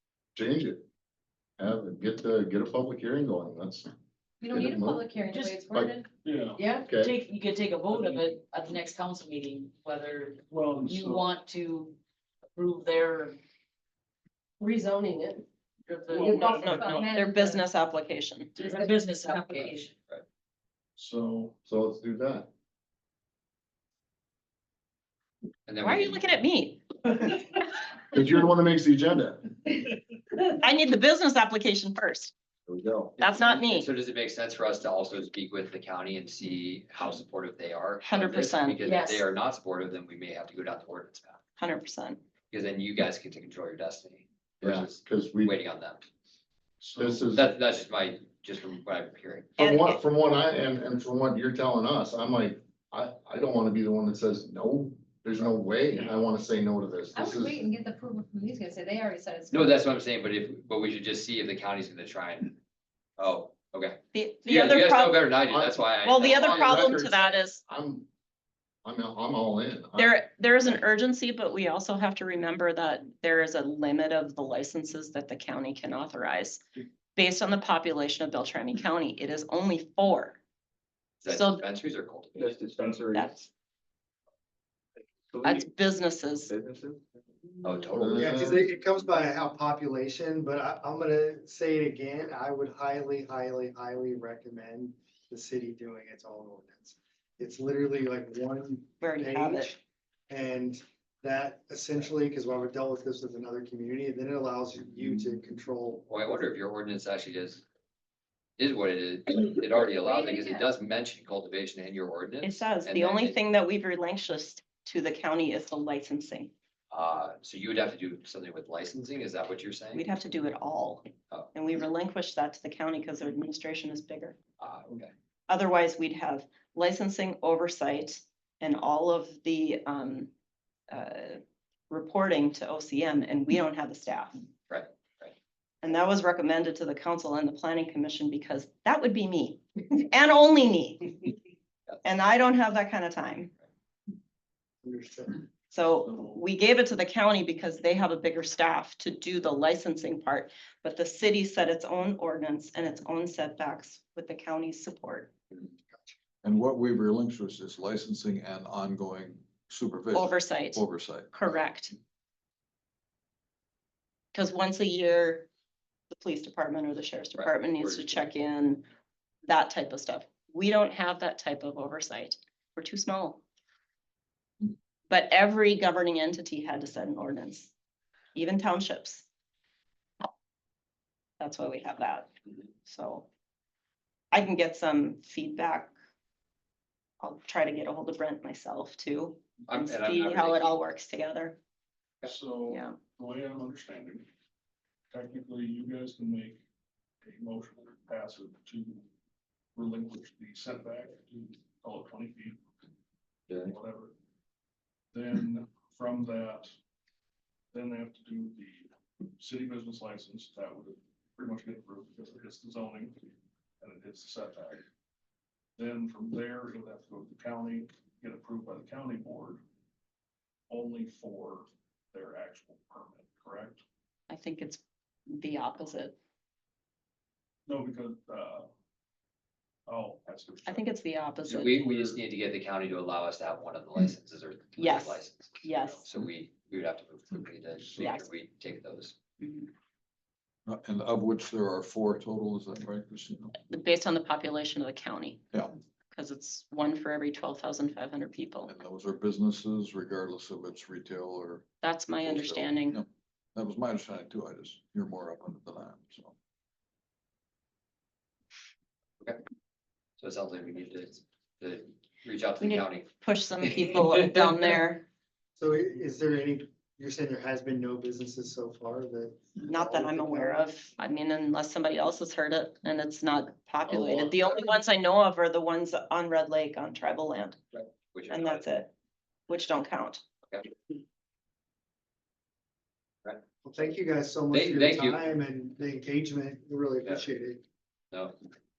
change it. Have, it- get the, get a public hearing going, that's, We don't need a Didn't move. public hearing, the way Just it's worded. Yeah, Yeah, Okay. take, you could take a vote of it at the next council meeting, whether well, and you so, want to approve their. Rezoning it. of the- Well, No, no, no, their business application. It's a business application. so, so let's do that. And then Why are we you can- looking at me? Cause you're the one that makes the agenda. I need the business application first. There we go. That's not me. So does it make sense for us to also speak with the county and see how supportive they are? of 100%, this? Because if yes. they are not supportive, then we may have to go down the ordinance path, Hundred percent. because then you guys get to control your destiny Yeah, versus cause we, waiting on them. so, this is, That, that's just my, just from what I'm hearing. from what, from what I, and, and from what you're telling us, I'm like, I, I don't wanna be the one that says, no, there's no way, I wanna say no to this. I This would wait is, and get the approval from these guys, say they already said it's. No, that's what I'm saying, but if, but we should just see if the county's gonna try and, oh, okay. The, the You guys, you other guys know problem, better than I do, that's why. I- well, the that's other why I- problem to records. that is I'm, I'm, all- I'm all in. I- there, there is an urgency, but we also have to remember that there is a limit of the licenses that the county can authorize. Based on the population of Beltrami County, it is only four. Is that so- dispensaries or cultivation? That's dispensary. That's, So that's you- businesses. businesses? Oh, totally. Yeah, cause it, it comes by how population, but I, I'm gonna say it again, I would highly, highly, highly recommend the city doing its own ordinance. It's literally like one We already have it. page. And that essentially, cause while we've dealt with this with another community, then it allows you to control. Well, Oh, I wonder if your ordinance actually does. Is what it is, it already allows, it, because it does mention cultivation in your It ordinance, says, and the then only it- thing that we've relinquished to the county is the licensing. uh, so you would have to do something with licensing, is that what you're saying? We'd have to do it all. Oh. And we relinquish that to the county because their administration is bigger. Ah, okay, Otherwise, we'd have licensing oversight and all of the um. uh, Reporting to OCM and we don't have the staff. Right, right. And that was recommended to the council and the planning commission because that would be me and only me. And I don't have that kind of time. Understood. So we gave it to the county because they have a bigger staff to do the licensing part. But the city set its own ordinance and its own setbacks with the county's support And what we've relinquished is licensing and ongoing supervision, oversight. oversight. Correct. Cause once a year, the police department or the sheriff's Right, department needs we're to just- check in, that type of stuff. We don't have that type of oversight. We're too small. But every governing entity had to set an ordinance, even townships. That's why we have that, so. I can get some feedback. I'll try to get a hold of Brent myself too I'm, and and I'm- see I'm. how it really- all works together. so, Yeah, the way I'm understanding. Technically, you guys can make a motion that passes to relinquish the setback to call it twenty feet. Okay. Whatever. Then from that, then they have to do the city business license, that would pretty much get approved because it hits the zoning and it hits the setback. Then from there, you'll have to go to the county, get approved by the county board. Only for their actual permit, correct? I think it's the opposite. No, because, uh, oh, that's. what I think it's the So opposite. we, we just need to get the county to allow us to have one of the licenses or. two of the Mm-hmm. Yes, licenses, you know, yes. So we, we would have to move quickly to make sure Yes. we take those. Mhm. Uh, And of which there are four total, is that right, Christina? Based on the population of the county. Yeah. Cause it's one for every twelve thousand five hundred people. And those are businesses regardless of it's retail or. That's my wholesale. understanding. Yeah. That was my understanding too. I just, you're more up on it than I am, so. So it sounds like we need to, to reach out to We the need- county. Push some people down there. So i- is there any, you're saying there has been no businesses so far that? Not that I'm aware of. I mean, unless somebody else has heard it and it's not populated. Oh, well- The only ones I know of are the ones on Red Lake on tribal land which are and not- that's it. Which don't count. Well, thank you guys so much for Thank- your thank you. time and the engagement, We really appreciate it. No.